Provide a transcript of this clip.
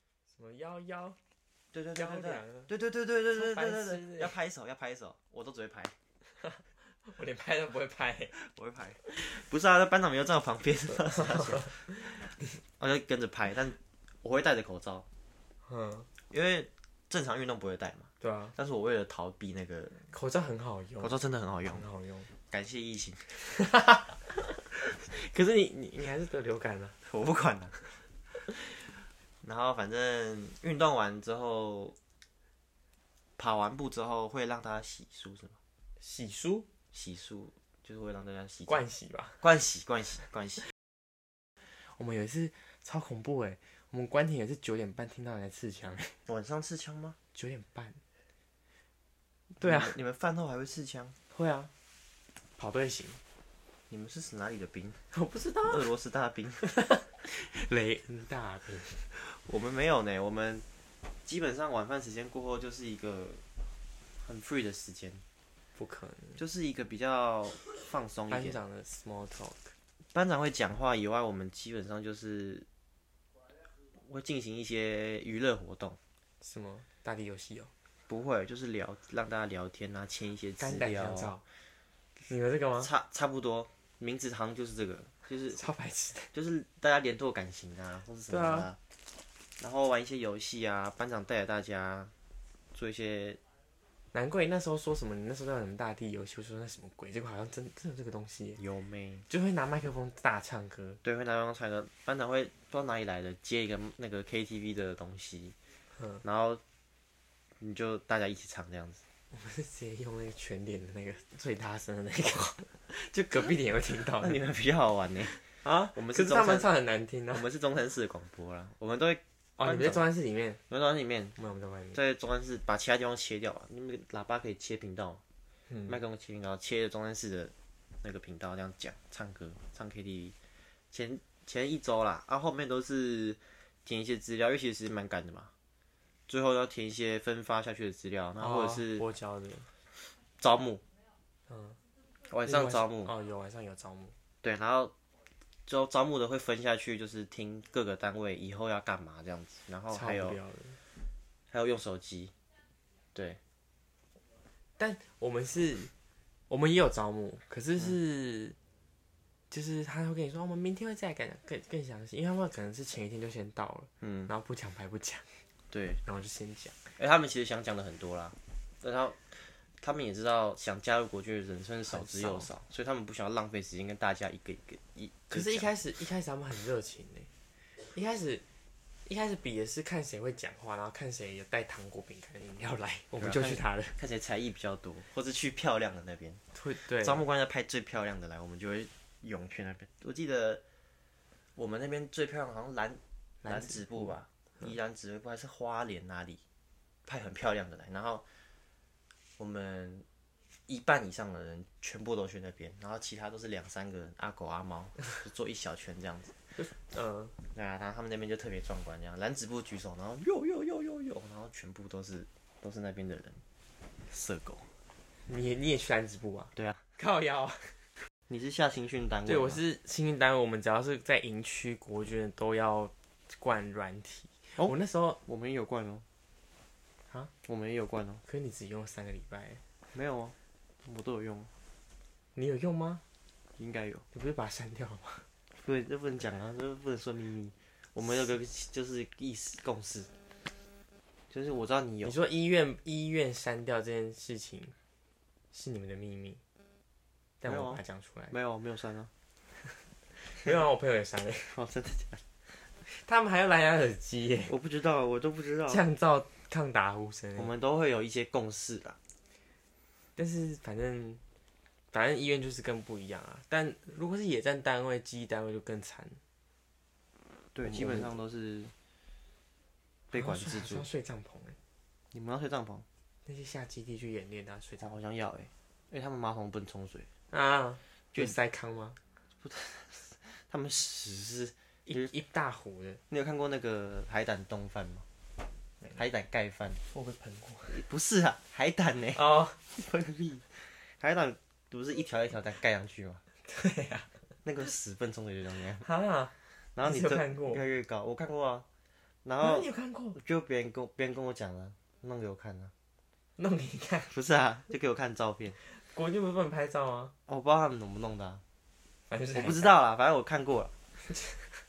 什么幺幺，对对对对高粱啊对，对对对对对对超白对痴对对，的要拍手要拍手，我都只会拍，我连拍都不会拍、我会拍，不是啊，那班长没有站我旁边，我就跟着拍，但我会戴着口罩，嗯，因为正常运动不会戴嘛，对啊，但是我为了逃避那个口罩很好用口，罩真的很好用，很好用。感谢疫情，可是你你你还是得流感了、啊我不管了。然后反正运动完之后，跑完步之后会让他洗漱是吗？洗漱洗漱就是会让大家洗灌洗吧。灌洗灌洗灌洗，我们有一次超恐怖哎、我们关停也是九点半听到人家刺枪，晚上刺枪吗？九点半。对啊，你们，你们饭后还会刺枪？会啊，跑队形，你们是死哪里的兵？我不知道俄罗斯大兵？雷恩大兵。 我们没有呢，我们基本上晚饭时间过后就是一个很 free 的时间，不可能。就是一个比较放松一班点。长的 small talk，班长会讲话以外，我们基本上就是会进行一些娱乐活动，什么大地游戏哦，不会就是聊让大家聊天啊，签一些资肝胆料相啊，照，你们这个吗？差差不多，名字好像就是这个，就是超白痴的，就是大家联络感情啊，或是什么的啊、然后玩一些游戏啊，班长带着大家做一些难怪你那时候说什么，你那时候在玩什么大地游戏，我说那什么鬼，结果好像真真有这个东西耶，有妹。就会拿麦克风大唱歌，对，会拿麦克风唱歌。班长会不知道哪里来的接一个那个 KTV 的东西，嗯然后你就大家一起唱这样子。我们是直接用那个全脸的那个最大声的那个， 就隔壁脸会听到那你们比较好玩呢，嗯啊。我们可是是他中们山唱很难听我啊。们是中山市的广播啦，我们都会哦，你们在中央室里面，我们中山里面没有，我们在外面。在中山市把其他地方切掉啊，你们喇叭可以切频道，嗯麦克风切频道，切中山市的那个频道这样讲唱歌唱 KTV。前前一周啦，啊后面都是填一些资料，因为其实蛮赶的嘛。最后要填一些分发下去的资料，然后或者是哦播交的，招募，嗯，晚上招募，哦，有晚上有招募，对，然后招招募的会分下去，就是听各个单位以后要干嘛这样子，然后哦超还无有聊的。还有用手机，对，但我们是，我们也有招募，可嗯是是，就是他会跟你说，哦我们明天会再来更更更详细，因为他们可能是前一天就先到了，嗯，然后不讲白不讲，对，然后就先讲，哎，他们其实想讲的很多啦，但他他们也知道想加入国军的人算是少之又少，所以他们不想要浪费时间跟大家一个一个一，可是，一就讲开始一开始他们很热情呢，一开始一开始比的是看谁会讲话，然后看谁有带糖果、饼干、饮料来，我们就去他的，看起来才艺比较多，或是去漂亮的那边，对对，招募官要派最漂亮的来，我们就会涌去那边。我记得我们那边最漂亮好像蓝蓝嗯蓝植部吧，宜兰植部还是花莲哪里派很漂亮的来，然后我们一半以上的人全部都去那边，然后其他都是两三个人，阿狗阿猫就坐一小圈这样子。 嗯，对啊，然后他们那边就特别壮观，这样蓝植部举手，然后哟哟哟哟哟，然后全部都是都是那边的人，色狗。你也你也去蓝直部啊？对啊，靠腰啊。你是下新训单位吗？对，啊我是新训单位，我们只要是在营区，国军都要灌软体。哦我那时候，我们也有冠哦。啊？我们也有冠哦。可是你只用三个礼拜，没有啊，我都有用，你有用吗？应该有。你不是把它删掉了吗？对，这不能讲啊，这不能说秘密。我们有个就是意识共识，就是我知道你有你，说医院医院删掉这件事情是你们的秘密，但没有我啊把它讲出来。没有没有删啊？没有啊，我朋友也删了，哦，真的假的？ 他们还有蓝牙耳机耶，我不知道，啊我都不知道。降噪抗打呼声耶。嗯我们都会有一些共识啊啦。但是反正反正医院就是更不一样啊。但如果是野战单位、基地单位就更惨，对，基本上都是被管制好像住要。睡帐篷哎。你们要睡帐篷？那些下基地去演练的、啊、水我长好像要哎、欸，因为他们马桶不能冲水，啊，就塞康吗？他们屎是。一一大壶的，你有看过那个海胆冻饭吗？海胆盖饭？我被喷过不是啊，海胆呢、 哦，分个屁！海胆不是一条一条再盖上去吗？对呀、那个屎粪冲水就长那样，啊，哈，然后你你是有这看过越来越高，我看过啊。然啊，后你有看过？就别人跟我别人跟我讲了，弄给我看了，弄给你看，不是 啊，就给我看照片。国军不是不能拍照吗？哦我不知道他们怎么弄的啊、反正就是我不知海道啦，反正我看过了。